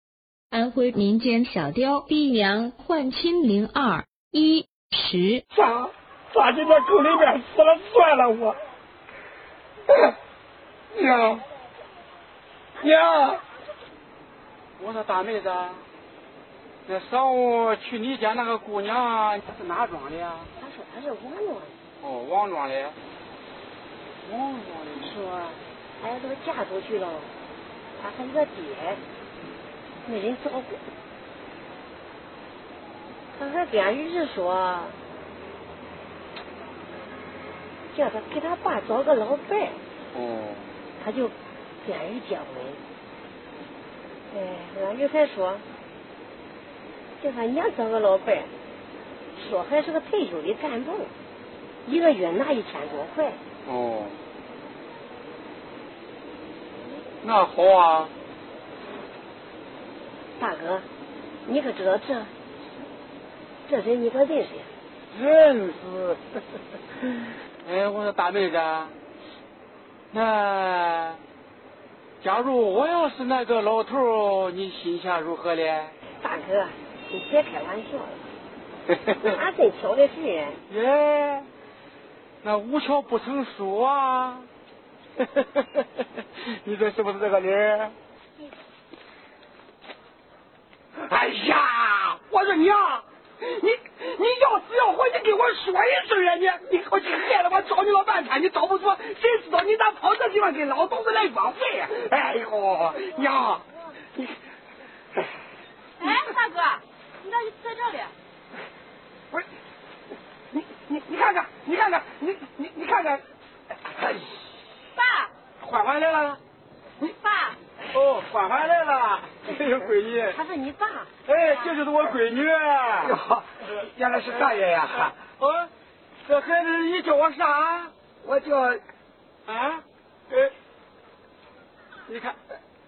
安徽民间小调《碧娘换亲零二一十》。咋咋进到沟里边死了算了我？哎娘娘，我说大妹子，那上午去你家那个姑娘她是哪庄的呀？他说他是网络的，哦，王庄的。王庄的。说，哎呀，都嫁出去了，他和我爹，没人照顾。他和边玉是说，叫他给他爸找个老伴儿，哦。他就边玉结婚。哎，俺玉还说，叫他娘找个老伴儿，说还是个退休的干部，一个月拿一千多块。哦。那好啊，大哥，你可知道这这人你可认识呀？认识。 哎，我说大妹子，那假如我要是那个老头儿，你心下如何 嘞？大哥，你别开玩笑了，俺真巧的是，耶，那无巧不成 书啊！你说是不是这个理儿？哎呀，我说娘，你你要是要活，你给我说一声啊！你你给我气害了，我找你老半天，你找不着，谁知道你咋跑这地方给老头子来装睡呀？哎呦，娘，你哎哎，大哥，你咋就在这里？不是你你你看看，你看看，你你你看看，哎，爸，欢欢来了，爸，哦，欢欢来了，哎这是闺 女，他是你爸，哎，这就是我闺女。哟，啊原来是大爷呀！ 哦，这孩子你叫我啥啊？我叫，哎，你看，